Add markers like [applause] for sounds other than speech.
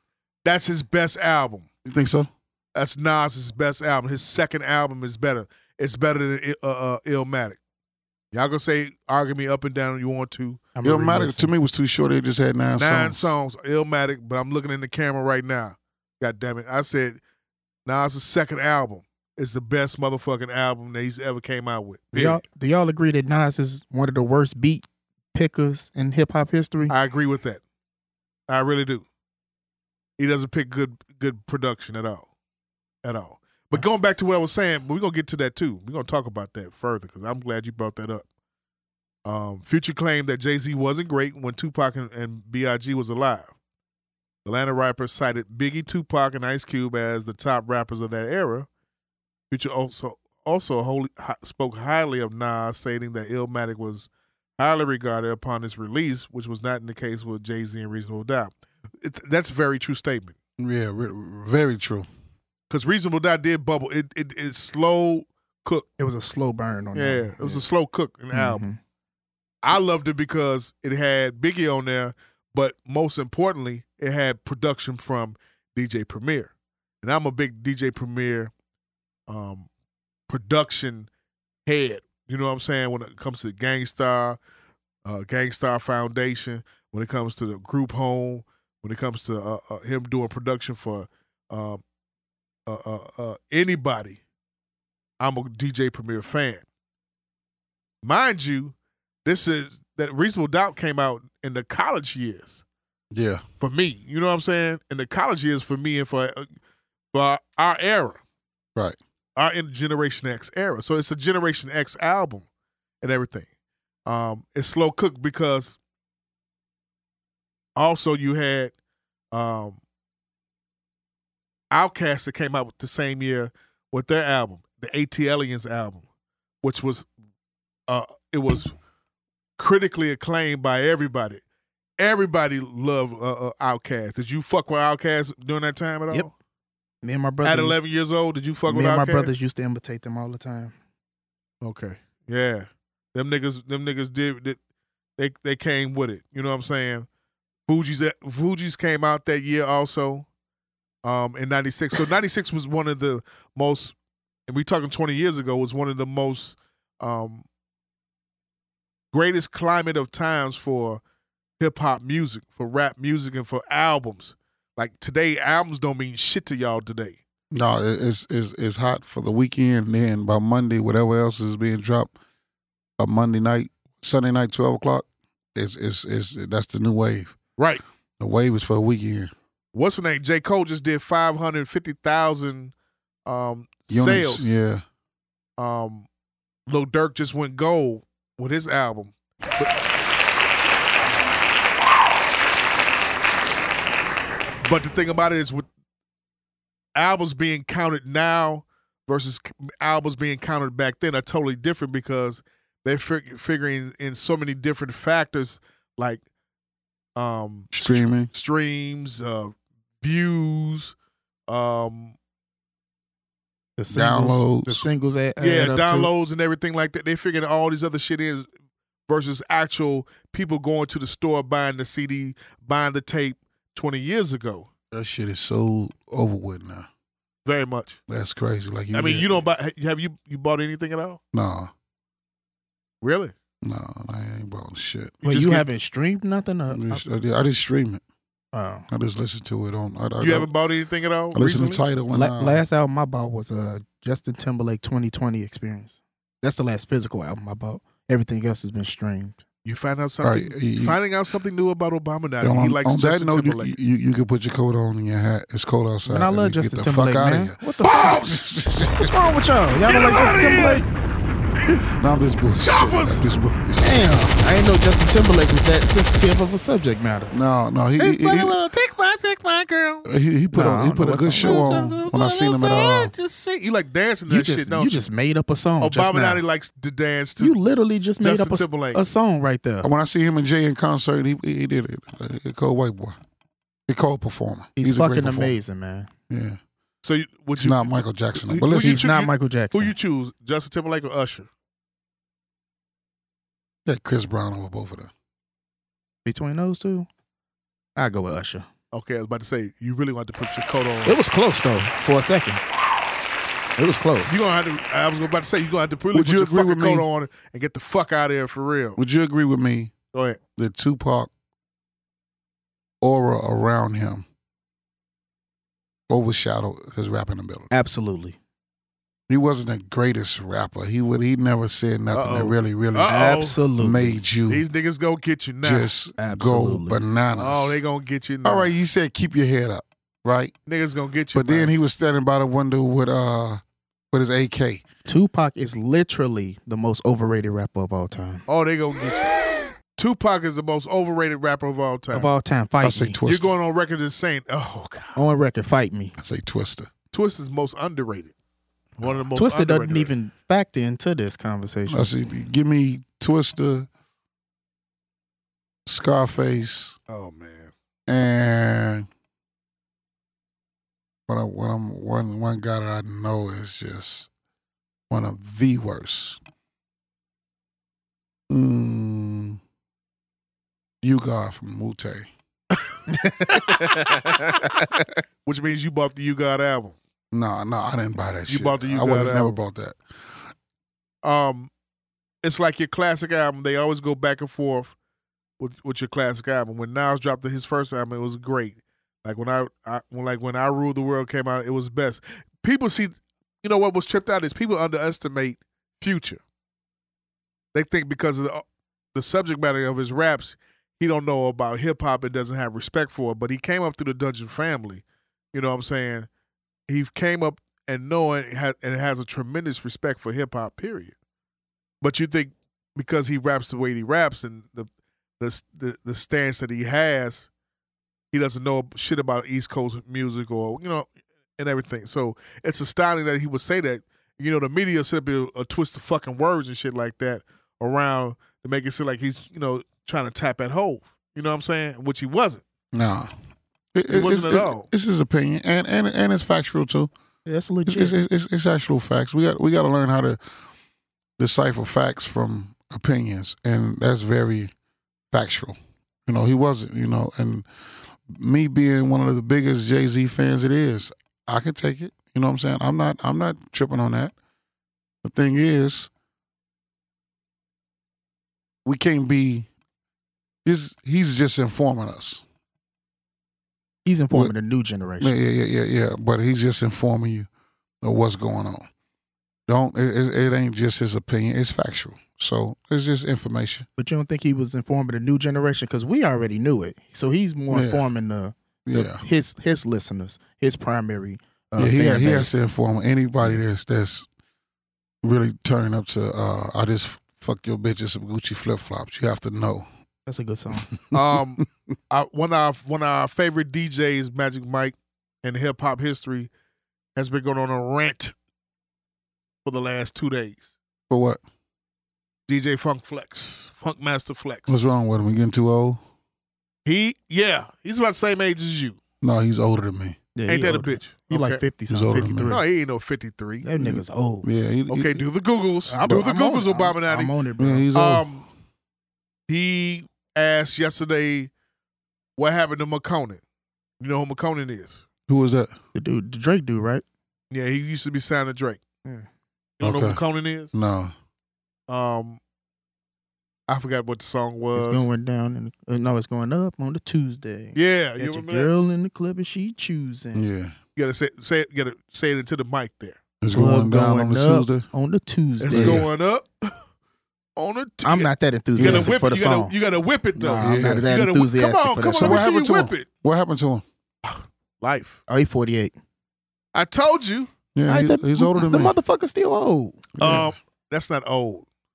That's his best album. you think so That's Nas's best album. His second album is better. It's better than I- uh, uh, Illmatic. Y'all gonna say argue me up and down if you want to. I'm Yo, gonna matter re-listen. to me was too short they just had nine, Nine songs songs, Illmatic, but I'm looking in the camera right now. God damn it! I said Nas's second album is the best motherfucking album that he's ever came out with. Do y'all, Period. do y'all agree that Nas is one of the worst beat pickers in hip hop history? I agree with that. I really do. He doesn't pick good good production at all, at all. But going back to what I was saying, we're gonna get to that too. We're gonna talk about that further because I'm glad you brought that up. Um, Future claimed that Jay Z wasn't great when Tupac and, and B.I.G. was alive. Atlanta rapper cited Biggie, Tupac, and Ice Cube as the top rappers of that era. Future also also wholly, hi, spoke highly of Nas, stating that Illmatic was highly regarded upon its release, which was not in the case with Jay Z and Reasonable Doubt. It's, that's a very true statement. Yeah, re- very true. Because Reasonable Doubt did bubble. It it it slow cook. It was a slow burn Oh, on Yeah, that. it was a slow cook Mm-hmm. in the Mm-hmm. album. I loved it because it had Biggie on there, but most importantly, it had production from DJ Premier. And I'm a big DJ Premier um, production head. You know what I'm saying? When it comes to Gangstar, uh, Gangstar Foundation, when it comes to the group home, when it comes to uh, uh, him doing production for um, uh, uh, uh, anybody, I'm a DJ Premier fan. Mind you, this is that Reasonable Doubt came out in the college years Yeah. for me. You know what I'm saying? In the college years for me and for uh, for our, our era, Right. our in- Generation X era. So it's a Generation X album and everything. Um, it's slow cooked because also you had um, Outkast that came out with the same year with their album, the AT Aliens album, which was uh, it was critically acclaimed by everybody. Everybody loved uh, uh, Outkast. Did you fuck with Outkast during that time at all? Yep. Me and my brother. At 11 years old, did you fuck me with and my Outkast? brothers used to imitate them all the time. Okay. Yeah. Them niggas them niggas did, did they they came with it. You know what I'm saying? Fuji's Fuji's came out that year also. Um in 96. So 96 was one of the most and we talking 20 years ago was one of the most um greatest climate of times for hip hop music, for rap music and for albums. Like today albums don't mean shit to y'all today. No, it- it's it's it's hot for the weekend. and Then by Monday, whatever else is being dropped, a Monday night, Sunday night, twelve o'clock, is is is that's the new wave. Right. The wave is for the weekend. what's her name? J. Cole just did five hundred fifty thousand um Units, sales. Yeah. Um Lil Durk just went gold with his album. But, But the thing about it is with albums being counted now versus c- albums being counted back then are totally different because they're fig- figuring in so many different factors like um Streaming. streams, uh, views, um, The singles, Downloads. The singles add, yeah, add up too. downloads and everything like that. They figured all these other shit is versus actual people going to the store buying the CD, buying the tape twenty years ago. That shit is so over with now. Very much. That's crazy. Like you I mean, did. you don't buy. Have you you bought anything at all? Nah. Really? No, I ain't buying shit. Well, you haven't streamed nothing uh, up. I just, I did- I just stream it. Oh. I just listen to it on. I, I, You haven't bought anything at all? I listen to recently? title when La- I, last album I bought was uh Justin Timberlake 2020 Experience. That's the last physical album I bought. Everything else has been streamed. You found out something. Right, you- finding out something new about Obama now. You know, he on, likes on Justin that note, you- Timberlake. you, you you can put your coat on and your hat. It's cold outside. Man, I and love we can Justin get the Timberlake, fuck out man. of here. What the fuck? What's wrong with y'all? Y'all don't like Justin Timberlake? [laughs] Nah, I'm just bullshit. Choppers! I'm just bullshit. Damn, I ain't know Justin Timberlake was that sensitive of a subject matter. No, no, he he, he, take my, take my girl. he, he put Nah, I on, he don't put know a good what's show on when I seen him at uh, Just see, you like dancing to You that shit, just, don't you just made up a song. just Obama now. Daddy likes to dance too. You literally just made Justin up a s- Timberlake. a, song right there. when I see him and Jay in concert. He he did it. He called white boy. He called performer. He's, a great fucking performer. amazing, man. Yeah, so you, would it's you, not Michael Jackson. Who- But who you listen, He's choo- not you- Michael Jackson. Who you choose, Justin Timberlake or Usher? yeah, Chris Brown over both of them. Between those two, I go with Usher. Okay, I was about to say you really want to put your coat on. It was close though for a second. It was close. You gonna have to. I was about to say you gonna have to really Would put you your agree fucking with me? coat on and get the fuck out of here for real. Would you agree with me Go ahead. the Tupac aura around him overshadowed his rapping ability. Absolutely. He wasn't the greatest rapper. He would he never said nothing that Uh-oh. really, really Uh-oh. Absolutely. made you These niggas gonna get you now. just Absolutely. go bananas. oh, they gonna get you now. All right, you said keep your head up, right? niggas gonna get you. But then now. he was standing by the window with uh with his AK. Tupac is literally the most overrated rapper of all time. Oh, they gonna get you. Tupac is the most overrated rapper of all time. Of all time, fight I say me. You're Twister. going on record as saying, "Oh God, On record, fight me. I say Twister. Twist is most underrated." One of the most Twisted doesn't underrated. even factor into this conversation. I say, give me Twister, Scarface, Oh man, and what I what I'm one one guy that I know is just one of the worst. Mm, you God from Wu Tang. which means you bought the You God album. No, no, I didn't buy that You shit. bought the You I would Got have never album. bought that. Um, it's like your classic album. They always go back and forth with with your classic album. When Nas dropped his first album, it was great. Like when I, I when like when I ruled the world came out, it was best. People see, you know what was tripped out is people underestimate Future. They think because of the, the subject matter of his raps, he don't know about hip hop and doesn't have respect for it. But he came up through the Dungeon family. You know what I'm saying? He came up and knowing ha- and has a tremendous respect for hip hop. Period. But you think because he raps the way he raps and the the the, the stance that he has, he doesn't know shit about East Coast music or you know and everything. So it's astounding that he would say that. You know, the media simply uh, twist the fucking words and shit like that around to make it seem like he's you know trying to tap at Hove. You know what I'm saying? Which he wasn't. No. It, It wasn't it's, at all. It's his opinion, and and and it's factual too. Yeah, that's It's, legit. it's, it's, it's actual facts. We got we got to learn how to decipher facts from opinions, and that's very factual. You know, he wasn't. You know, and me being one of the biggest Jay Z fans, it is. I can take it. You know what I'm saying? I'm not. I'm not tripping on that. The thing is, we can't be. He's he's just informing us. He's informing the new generation. Yeah, yeah, yeah, yeah, yeah. But he's just informing you of what's going on. Don't it, it, it ain't just his opinion; it's factual. So it's just information. But you don't think he was informing the new generation because we already knew it. So he's more Yeah. informing the, the- Yeah. his his listeners, his primary. Uh, yeah, he, fan he base. has to inform anybody that's that's really turning up to. uh I just fuck your bitches some Gucci flip flops. You have to know. That's a [laughs] good song. Um, [laughs] I, one of our, one of our favorite DJs, Magic Mike, in hip hop history, has been going on a rant for the last two days. But what? DJ Funk Flex, Funk Master Flex. What's wrong with him? He getting too old? He, yeah, he's about the same age as you. No, he's older than me. Yeah, ain't he that a older. bitch? He like Okay. 50 something, older than 53. me. No, he ain't no fifty-three. That nigga's old. Yeah. He, he- Okay, do the Googles. I'm- do the I'm on Googles, it. I'm- Obama I'm on it, bro. yeah, he's old. Um, he asked yesterday what happened to McConan. You know who McConan is? Who was that? the dude, the Drake dude, right? Yeah, he used to be signed to Drake. Yeah. You don't know who Okay. Conan is? No. Um, I forgot what the song was. It's going down and uh, no, it's going up on the Tuesday. yeah, Got you your remember? That? girl in the club and she choosing. Yeah. You gotta say say it, gotta say it into the mic there. It's going Club down on the up Tuesday. On the Tuesday. It's going up on a. T- I'm not that You gotta enthusiastic whip for the it. You gotta, song. you gotta whip it though. Nah, I'm You not that gotta whip- enthusiastic Come on, for come that on. Let me song. What see happened you to whip him? it. What happened to him? Life. oh, he 48. I told you. Yeah, Alright, he- that- he's older than the me. motherfucker's still old. Um, that's not old.